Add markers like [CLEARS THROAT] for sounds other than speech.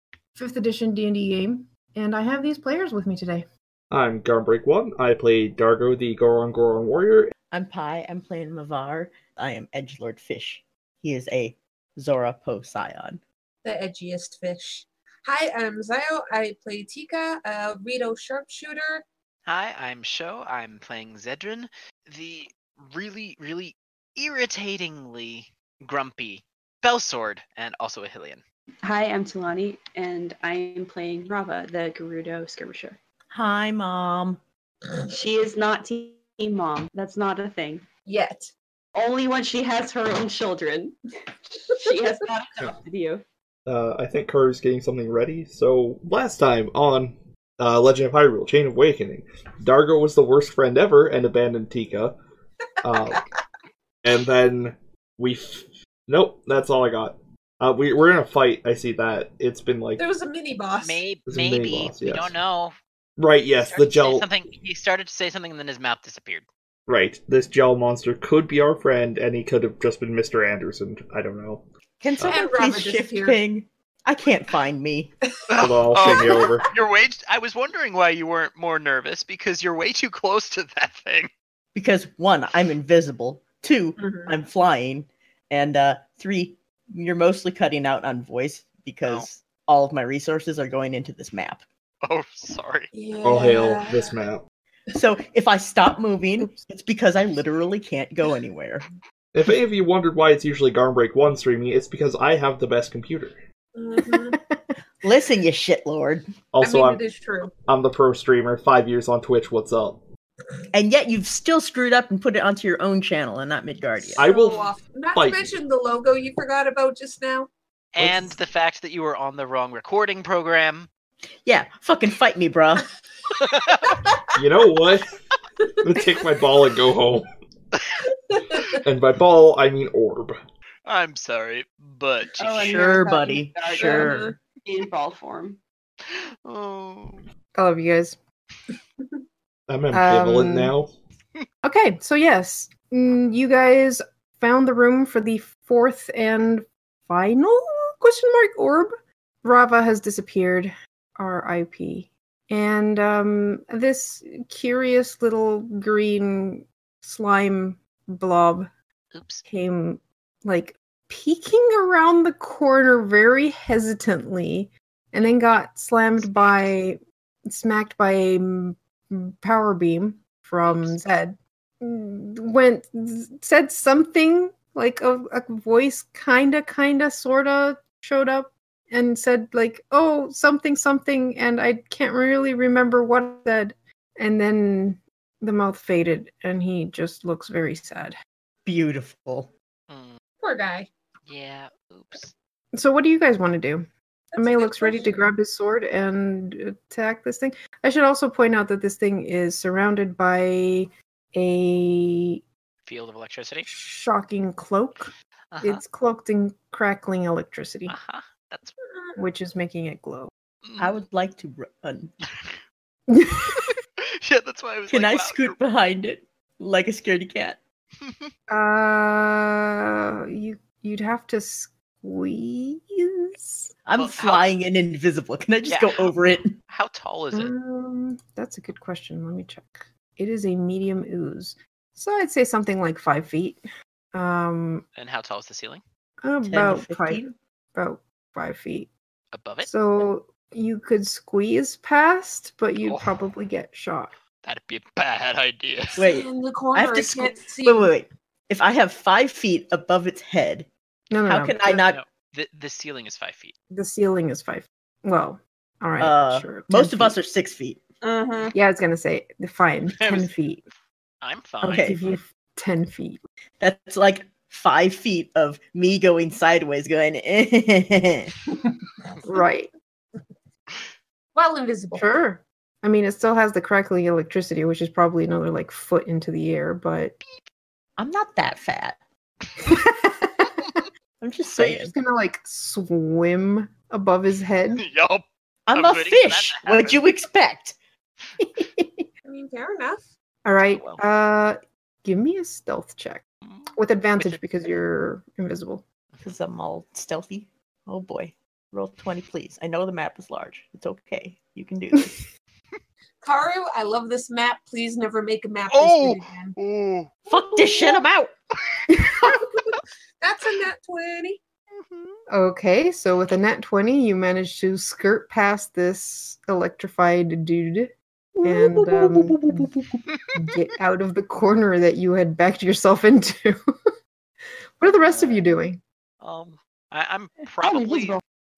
5th edition D&D game, and I have these players with me today. I'm Gunbreak One. I play Dargo, the Goron Goron warrior. I'm Pi. I'm playing Mavar. I am Edgelord Fish. He is a Zora Po Scion. the edgiest fish. Hi, I'm Zio. I play Tika, a Rito sharpshooter. Hi, I'm Sho. I'm playing Zedrin, the really, really irritatingly grumpy Bellsword, and also a Hillian. Hi, I'm Tulani, and I am playing Rava, the Gerudo skirmisher. [CLEARS THROAT] Hi, Mom. She is not team mom. That's not a thing. Yet. Only when she has her own children. [LAUGHS] she has not adopted you. Uh, I think Kerr's getting something ready. So last time on uh, Legend of Hyrule: Chain of Awakening, Dargo was the worst friend ever and abandoned Tika. Um, [LAUGHS] and then we, f- nope, that's all I got. Uh, we we're in a fight. I see that. It's been like There was a mini boss. May- It's a mini maybe boss, we yes. don't know. right. Yes, Started the to say gel. Something he started to say something, and then his mouth [LAUGHS] disappeared. Right, this gel monster could be our friend, and he could have just been Mister Anderson. I don't know. Can And someone Robert please shift disappeared. ping? I can't find [LAUGHS] me. [LAUGHS] Although I'll Oh. shake you over. Your way. I was wondering why you weren't more nervous because you're way too close to that thing. [LAUGHS] Because one, I'm invisible. Two, Mhm. I'm flying. And uh, three, you're mostly cutting out on voice because all of my resources are going into this map. Oh, sorry. Mm-hmm. Yeah. All hail this map. So if I stop moving, it's because I literally can't go anywhere. If any of you wondered why it's usually Garnbreak 1 streaming, it's because I have the best computer. Mhm. Listen, you shitlord. Also, I I mean, it is true. am I'm the pro streamer, five years on Twitch, what's up? And yet you've still screwed up and put it onto your own channel and not Midgardia. I will So off- Not fight to you. mention the logo you forgot about just now. And the fact that you were on the wrong recording program. Yeah, fucking fight me, [LAUGHS] bruh. You know what? I'm gonna take my ball and go [LAUGHS] home. And by ball, I mean orb. I'm sorry, but Oh, I never sure, thought buddy. you'd start Sure. In bald form. [LAUGHS] oh. I love you guys. I'm ambivalent Um, now. Okay, so yes, mm, you guys found the room for the fourth and final question mark orb. Rava has disappeared, R.I.P. And um, this curious little green slime blob Oops. came like peeking around the corner very hesitantly and then got slammed by smacked by a m- power beam from zed Mm, went z- said something like a, a voice kinda kinda sorta showed up and said like oh something something and i can't really remember what it said and then the mouth faded and he just looks very sad Beautiful. Mm, Poor guy. yeah. Oops. So, what do you guys want to do? That's a May good looks ready to question. grab his sword and attack this thing. I should also point out that this thing is surrounded by a Field of electricity. shocking cloak. Uh-huh. It's cloaked in crackling electricity, uh-huh. [LAUGHS] That's. which is making it glow. Hmm. I would like to run. [LAUGHS] yeah, that's why I was. Can like, I wow, scoot behind it like a scaredy cat? you're- Uh, you you'd have to squeeze. I'm Well, how- flying and invisible. Can I just Yeah. go over [LAUGHS] it? [LAUGHS] How tall is it? Mm. Um, that's a good question. Let me check. It is a medium ooze, so I'd say something like five feet. Um, And how tall is the ceiling? 10 to about five 15? about five feet Above it? so you could squeeze past but you'd Oh. probably get shot That'd be a bad idea. Wait, In the corner, I have to I can't see. Wait, wait, wait. If I have five feet above its head, no no how no can [LAUGHS] I not? No, the, the ceiling is five feet. the ceiling is five well all right Uh, sure Most of us are six feet. Uh-huh. yeah i was gonna say the [LAUGHS] fine I 10 was- feet I'm I'll fine. Okay. give you 10 feet That's like five feet of me going sideways, going. [LAUGHS] "Eh, right Well, invisible. sure i mean it still has the crackling electricity which is probably another like foot into the air but I'm not that fat. I'm [LAUGHS] just So you're saying. just gonna like swim above his head? [LAUGHS] yup. I'm, I'm a rooting for that to fish. What'd you expect? I mean, fair enough. All right. Oh, well. Uh, give me a stealth check with advantage because you're invisible. Because I'm all stealthy. Oh boy. Roll 20, please. I know the map is large. It's okay. You can do this. Karu, I love this map. Please never make a map this Oh! good again. Ooh. [LAUGHS] Fuck this shit. I'm out. That's a nat [LAUGHS] 20. Okay, so with a nat 20, you manage to skirt past this electrified dude and [LAUGHS] um, get out of the corner that you had backed yourself into. [LAUGHS] what are the rest of you doing? Um, I, I'm probably invisible.